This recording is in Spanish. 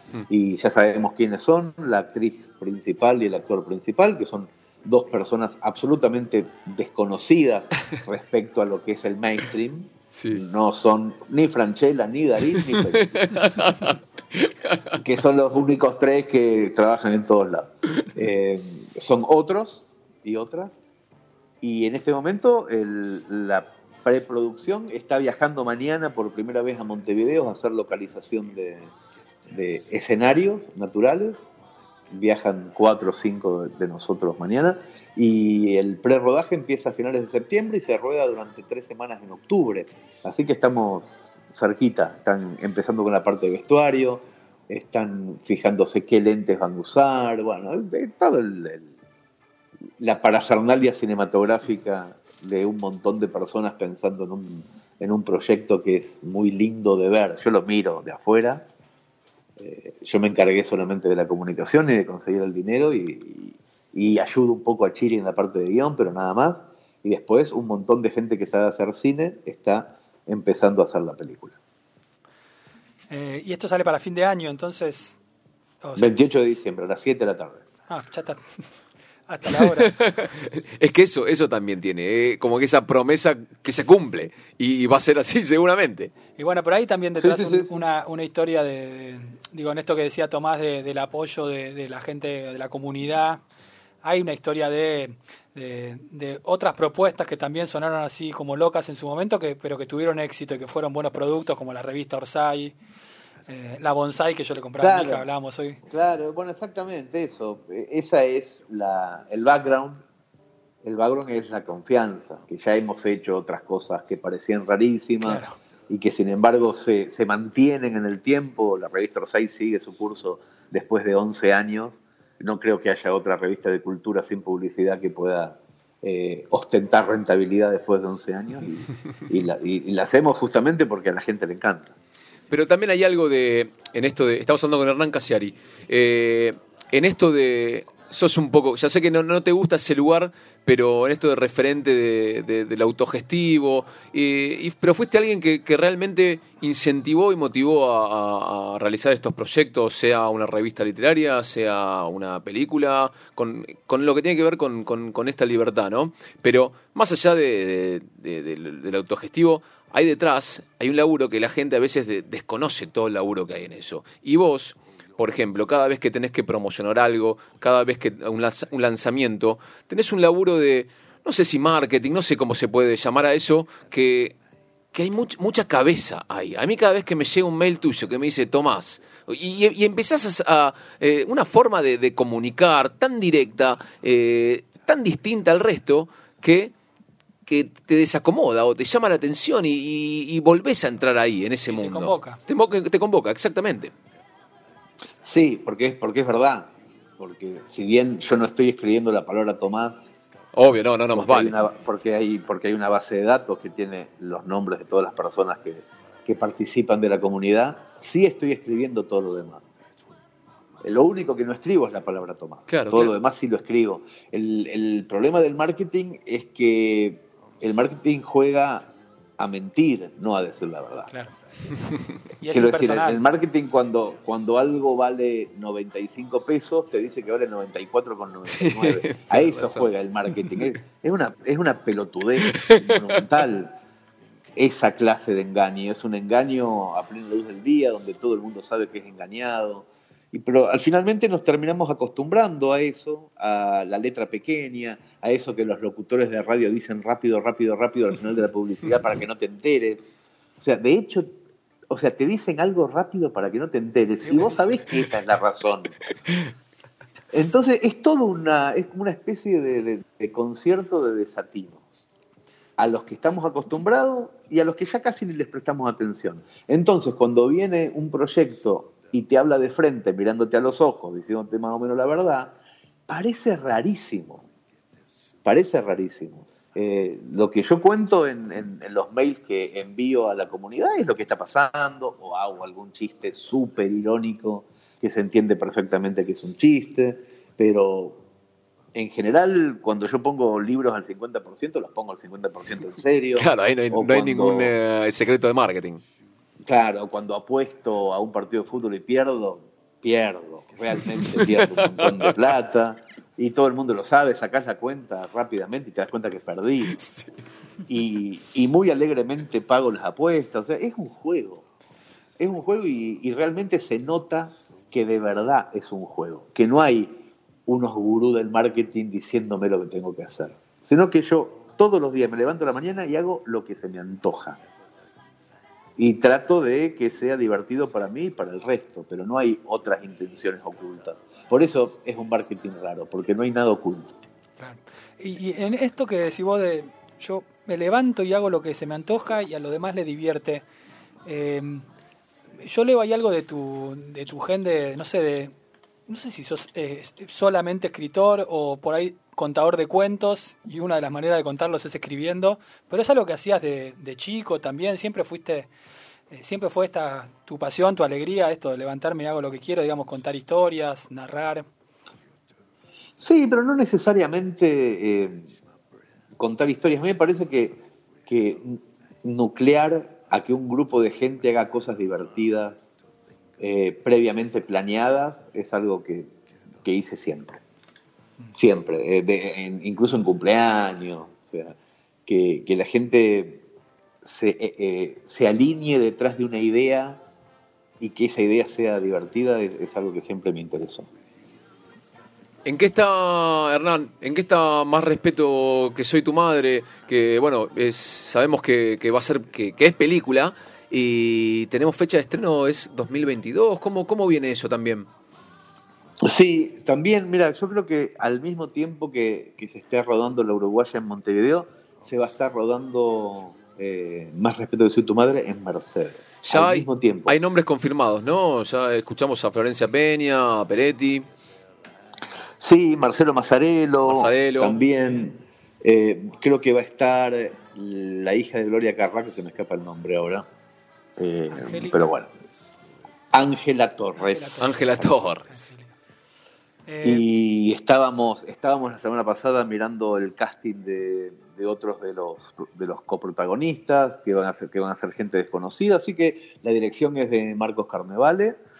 mm. y ya sabemos quiénes son, la actriz principal y el actor principal, que son dos personas absolutamente desconocidas respecto a lo que es el mainstream. No son ni Franchella, ni Darín, ni que son los únicos tres que trabajan en todos lados. Eh, son otros y otras. Y en este momento el, la preproducción está viajando mañana por primera vez a Montevideo a hacer localización de, escenarios naturales. Viajan cuatro o cinco de nosotros mañana. Y el pre-rodaje empieza a finales de septiembre y se rueda durante tres semanas en octubre. Así que estamos cerquita. Están empezando con la parte de vestuario, están fijándose qué lentes van a usar. Bueno, todo la parafernalia cinematográfica de un montón de personas pensando en un, en un proyecto que es muy lindo de ver. Yo lo miro de afuera. Eh, yo me encargué solamente de la comunicación y de conseguir el dinero y, y, ayudo un poco a Chiri en la parte de guion, pero nada más. Y después un montón de gente que sabe hacer cine está empezando a hacer la película. Eh, y esto sale para fin de año, entonces... 28 de diciembre, a las 7 de la tarde. Ah, ya está hasta la hora. es que eso, eso también tiene, eh, como que esa promesa que se cumple y va a ser así seguramente. Y bueno, por ahí también detrás una, una historia de, digo, en esto que decía Tomás del apoyo de, la gente, de la comunidad, hay una historia de, de, otras propuestas que también sonaron así como locas en su momento, que, pero que tuvieron éxito y que fueron buenos productos, como la revista Orsay eh, la bonsai que yo le compraba a mi hija, hablábamos hoy. Claro, bueno, exactamente eso. E, esa es la, el background. El background es la confianza, que ya hemos hecho otras cosas que parecían rarísimas y que sin embargo se, se mantienen en el tiempo. La revista Orsay sigue su curso después de 11 años. No creo que haya otra revista de cultura sin publicidad que pueda eh, ostentar rentabilidad después de 11 años y, la, y, la, hacemos justamente porque a la gente le encanta. Pero también hay algo de, en esto de, estamos hablando con Hernán Casiari, eh, en esto de, sos un poco, ya sé que no, no te gusta ese lugar, pero en esto de referente de, del autogestivo, y, pero fuiste alguien que, realmente incentivó y motivó a, realizar estos proyectos, sea una revista literaria, sea una película, con, con lo que tiene que ver con, con, esta libertad, ¿no? Pero más allá del autogestivo, hay detrás, hay un laburo que la gente a veces desconoce todo el laburo que hay en eso. Y vos, por ejemplo, cada vez que tenés que promocionar algo, cada vez que un, lanzamiento, tenés un laburo de, no sé si marketing, no sé cómo se puede llamar a eso, que, que hay mucha cabeza ahí. A mí cada vez que me llega un mail tuyo que me dice, Tomás, y, y empezás a, eh, una forma de, comunicar tan directa, eh, tan distinta al resto, que que te desacomoda o te llama la atención y, volvés a entrar ahí, en ese mundo. Te convoca. Te, convoca, exactamente. Sí, porque es, porque es verdad. Porque si bien yo no estoy escribiendo la palabra Tomás. Obvio, no, no, no, más vale. porque, hay, porque hay una base de datos que tiene los nombres de todas las personas que, que participan de la comunidad. Sí estoy escribiendo todo lo demás. Lo único que no escribo es la palabra Tomás. todo lo demás sí lo escribo. El, el problema del marketing es que el marketing juega a mentir, no a decir la verdad. Claro. Quiero decir, el, marketing cuando, cuando algo vale 95 pesos, te dice que vale 94,99. a eso juega el marketing. Es, una, es una pelotudez monumental esa clase de engaño. Es un engaño a plena luz del día, donde todo el mundo sabe que es engañado y, pero al finalmente nos terminamos acostumbrando a eso, a la letra pequeña, a eso que los locutores de radio dicen rápido, rápido, rápido al final de la publicidad para que no te enteres. O sea, de hecho, o sea, te dicen algo rápido para que no te enteres y vos sabés que esa es la razón. Entonces es todo una, es como una especie de, de concierto de desatinos a los que estamos acostumbrados y a los que ya casi ni les prestamos atención. Entonces, cuando viene un proyecto y te habla de frente, mirándote a los ojos, diciéndote más o menos la verdad, parece rarísimo. Parece rarísimo. Eh, lo que yo cuento en, los mails que envío a la comunidad es lo que está pasando, o hago algún chiste súper irónico que se entiende perfectamente que es un chiste, pero en general, cuando yo pongo libros al 50%, los pongo al 50% en serio. Claro, ahí no hay, ningún eh, secreto de marketing. Claro, cuando apuesto a un partido de fútbol y pierdo, pierdo, realmente pierdo un montón de plata. Y todo el mundo lo sabe, sacás la cuenta rápidamente y te das cuenta que perdí. Y, muy alegremente pago las apuestas, o sea, es un juego, es un juego y, y realmente se nota que de verdad es un juego, que no hay unos gurús del marketing diciéndome lo que tengo que hacer, sino que yo todos los días me levanto a la mañana y hago lo que se me antoja y trato de que sea divertido para mí y para el resto, pero no hay otras intenciones ocultas. Por eso es un marketing raro, porque no hay nada oculto. Claro. Y, en esto que decís vos de yo me levanto y hago lo que se me antoja y a lo demás le divierte, em, yo leo ahí algo de tu, de tu gen de, no sé, de, no sé si sos eh, solamente escritor o por ahí contador de cuentos y una de las maneras de contarlos es escribiendo, pero es algo que hacías de, chico también, siempre fuiste, eh, siempre fue esta tu pasión, tu alegría, esto de levantarme y hago lo que quiero, digamos, contar historias, narrar. Sí, pero no necesariamente eh, contar historias. A mí me parece que, que nuclear a que un grupo de gente haga cosas divertidas, eh, previamente planeadas, es algo que hice siempre siempre, eh, incluso en cumpleaños, sea, que, la gente se, eh, se, alinee detrás de una idea y que esa idea sea divertida es, algo que siempre me interesó. ¿En qué está, Hernán? ¿En qué está más respeto que soy tu madre? Que, bueno, es, sabemos que, va a ser, que, es película y tenemos fecha de estreno, es 2022. ¿Cómo, cómo viene eso también? Sí, también, mira, yo creo que al mismo tiempo que, se esté rodando la Uruguaya en Montevideo, se va a estar rodando eh, Más respeto de soy tu madre en Mercedes. Ya al hay, mismo tiempo. hay nombres confirmados, ¿no? Ya escuchamos a Florencia Peña, a Peretti. Sí, Marcelo Mazzarello, también. Eh, creo que va a estar la hija de Gloria Carrá, que se me escapa el nombre ahora. Eh, pero bueno. Ángela Torres. Ángela Torres. Eh, y estábamos, estábamos la semana pasada mirando el casting de, otros de los, de los coprotagonistas, que van, a ser, que van a ser gente desconocida, así que la dirección es de Marcos Carnevale